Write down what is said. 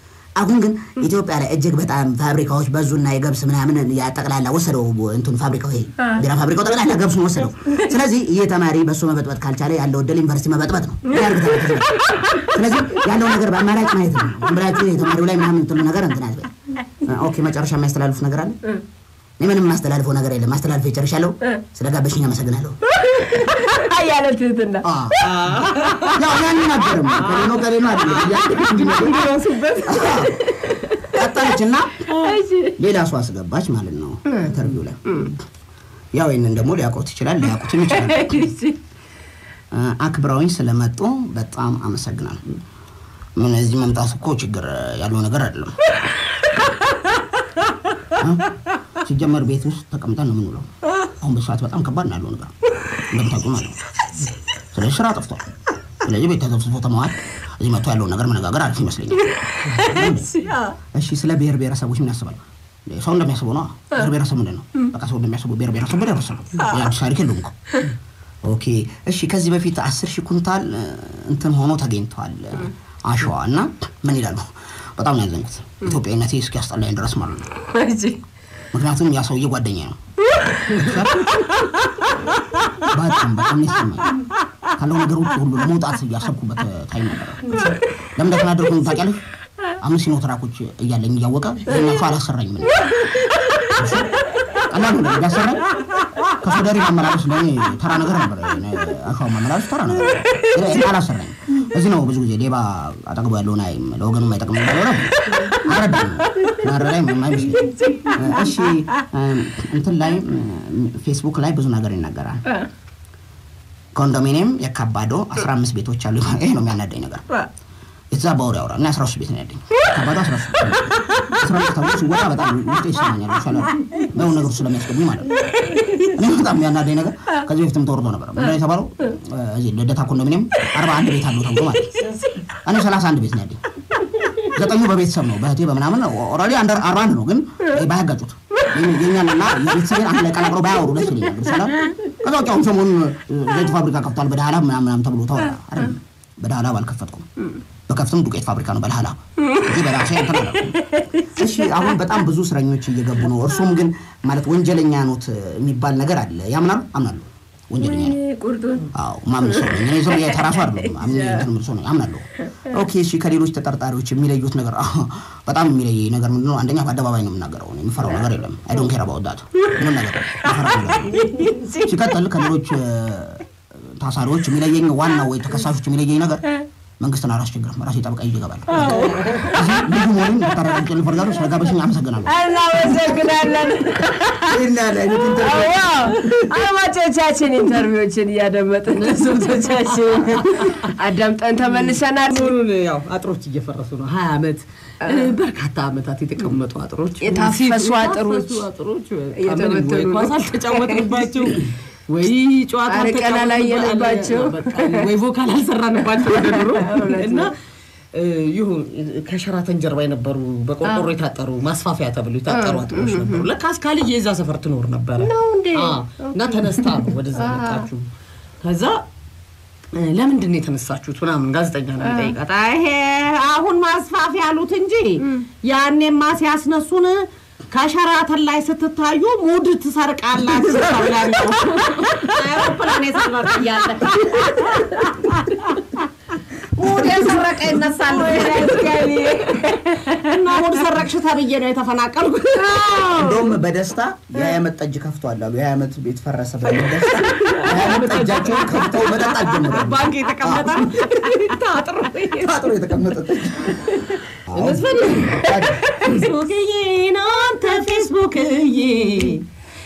አሁን ግን ኢትዮጵያ ላይ እጅግ በጣም ፋብሪካዎች በዙና የገብስ ምናምን ያጠቅላላ ወሰደው እንትን ፋብሪካው ይሄ ቢራ ፋብሪካው ጠቅላላ ገብሱን ወሰደው። ስለዚህ ይህ ተማሪ በሶ መበጥበጥ ካልቻለ ያለው እድል ዩኒቨርሲቲ መበጥበጥ ነው። ስለዚህ ያለው ነገር በአማራጭ ማየት ነው። ብላችሁ የተማሪው ላይ ምናምን እንትኑ ነገር እንትን አትበል። ኦኬ መጨረሻ የሚያስተላልፉት ነገር አለ? እኔ ምንም የማስተላልፈው ነገር የለም። ማስተላልፈ ይጨርሻለሁ። ስለ ጋበሽኝ አመሰግናለሁ። ያለ ትህትና አ፣ ያው ያንናገርም ከሌ ነው ከሌ ነው አይደለም እያልኩ እንዲነገር እንዲረሱበት ቀጠለች እና ሌላ ሰው አስገባች ማለት ነው ኢንተርቪው ላይ። ያው ይህንን ደግሞ ሊያውቁት ይችላል ሊያውቁትም ይችላል። አክብረውኝ ስለመጡ በጣም አመሰግናለሁ። ምን እዚህ መምጣት እኮ ችግር ያለው ነገር አይደለም። ሲጀመር ቤት ውስጥ ተቀምጠን ነው የምንውለው። አሁን በሰዓት በጣም ከባድ ነው ያለው ነገር እንደምታውቁ ማለት ነው። ስለዚህ ስራ ጠፍቷል። ስለዚህ ቤት ተዘብስቦ ተመዋል እዚህ መጥቶ ያለውን ነገር መነጋገር አሪፍ ይመስለኛል። እሺ ስለ ብሔር ብሔረሰቦች ምን ያስባል? ሰው እንደሚያስበው ነው። ብሔር ብሔረሰብ ምንድን ነው? በቃ ሰው እንደሚያስበው ብሔር ብሔረሰብ ብሔረሰብ ነው። የአዲስ ታሪክ የለውም እኮ። ኦኬ እሺ። ከዚህ በፊት አስር ሺህ ኩንታል እንትን ሆኖ ተገኝተዋል አሸዋ እና ምን ይላሉ? በጣም ነው ያዘንኩት። ኢትዮጵያዊነቴ እስኪያስጠላኝ ድረስ ማለት ነው። ምክንያቱም ያ ሰውዬ ጓደኛ ነው። በጣም በጣም የተሰማኝ። ካለው ነገር ውጭ ሁሉ ለመውጣት እያሰብኩበት ታይም ነበር። ለምን እንደተናደድኩ ታውቂያለሽ? አምስት ሲኖ ትራኮች እያለኝ እያወቀ ይህን አላሰራኝም። ነው ቢያሰራኝ ከሶደሪ ማመላለስ ለእኔ ተራ ነገር ነበር። አሸዋ ማመላለስ ተራ ነገር አላሰራኝም። እዚህ ነው ብዙ ጊዜ ሌባ አጠገቡ ያለውን አይም ለወገኑ የማይጠቅም ያለው ነው አረዳኝ ማረዳኝ እሺ እንትን ላይ ፌስቡክ ላይ ብዙ ነገር ይናገራል። ኮንዶሚኒየም የካባዶ 15 ቤቶች አሉ። ይሄ ነው የሚያናደኝ ነገር። የተዛ በወር ያወራል እና 13 ቤት ነው ያለኝ። ካባዶ 13 13 ተብሎ ሲወጣ በጣም ውስጤ ይሰማኛል። ይሻላል ነው ነገሩ ስለሚያስገቡኝ ማለት ነው። እኔ በጣም የሚያናደኝ ነገር ከዚህ በፊትም ተወርዶ ነበር። ምንድን ነው የተባለው? እዚህ ልደታ ኮንዶሚኒየም 41 ቤት አለው ተብሎ ማለት ነው። እኔ 31 ቤት ነው ያለኝ። ዘጠኙ በቤተሰብ ነው በእህቴ በምናምን ኦልሬዲ አንድ አርባ አንድ ነው፣ ግን ባያጋጩት የኛንና የቤተሰቤን አንድ ላይ ቀላቅለው ባያወሩ ደስ ይለኛል። ሰላም ከዛ ውጭ አሁን ሰሞኑን ዘይት ፋብሪካ ከፍቷል በዳህላብ ምናምን ተብሎ ተወራ። በዳህላብ አልከፈትኩም፣ በከፍትም ዱቄት ፋብሪካ ነው በዳህላብ እንጂ በራሴ አላልኩም። እሺ አሁን በጣም ብዙ እስረኞች እየገቡ ነው። እርሱም ግን ማለት ወንጀለኛ ኖት የሚባል ነገር አለ። ያምናሉ? አምናለሁ ወንጀለኛ ነው። ቁርጡን አዎ ማምን ሰው ነኝ እኔ ዝም ብዬ ተራ ሰው አይደለሁም። አምን እንትን የምል ሰው ነኝ አምናለሁ። ኦኬ እሺ ከሌሎች ተጠርጣሪዎች የሚለዩት ነገር በጣም የሚለይ ነገር ምንድን ነው? አንደኛ በአደባባይ ነው የምናገረው። የምፈራው ነገር የለም። አይ ዶንት ኬር አባውት ዳት ምንም ነገር ሲቀጥል ከሌሎች ታሳሪዎች የሚለየኝ ዋናው ወይ ተከሳሾች የሚለየኝ ነገር መንግስትን አላስቸግርም። ራሴ ጠበቃ ይዤ እገባለሁ። እዚህ ልዩ መሆኑን እንድታረጋግጡ እፈልጋለሁ። ስለጋበዝሽኝ አመሰግናለሁ። እናመሰግናለን።! አድማጮቻችን ኢንተርቪዎችን እያደመጥን ስብቶቻችን አዳምጠን ተመልሰናል። ሰሞኑን ያው አጥሮች እየፈረሱ ነው። ሀያ ዓመት በርካታ ዓመታት የተቀመጡ አጥሮች የታፈሱ አጥሮች አጥሮች ኳስ አልተጫወትንባቸው ወይ ጨዋታ በቃ ወይ ቮካል አልሰራንባቸው ወደ ድሮ። እና ይሁን ከሸራተን ጀርባ የነበሩ በቆርቆሮ የታጠሩ ማስፋፊያ ተብሎ የታጠሩ አጥሮች ነበሩ። ለካ አስካልዬ የዛ ሰፈር ትኖር ነበረ። እና ተነስታ ነው ወደዛ መጣችሁ። ከዛ ለምንድን ነው የተነሳችሁት? ምናምን ጋዜጠኛ ነው የሚጠይቃት። ይሄ አሁን ማስፋፊያ ያሉት እንጂ ያኔማ ሲያስነሱን ከሸራተን ላይ ስትታዩ ሙድ ትሰርቃላችሁ ተብለን ነው። አይሮፕላን የሰረቀ እያለ ሙድ የሰረቀ ይነሳል እና ሙድ ሰረቅሽ ተብዬ ነው የተፈናቀልኩት። እንደውም በደስታ የሀያ ዓመት ጠጅ ከፍቷል አሉ። የሀያ ዓመት ቤት ፈረሰ በሚል ደስታ የሀያ ዓመት ጠጃቸውን ከፍተው መጠጣት ጀመሩ። ባንክ የተቀመጠ ታጥሮ ታጥሮ የተቀመጠ ጠጅ ፌስቡክዬ ናንተ ፌስቡክዬ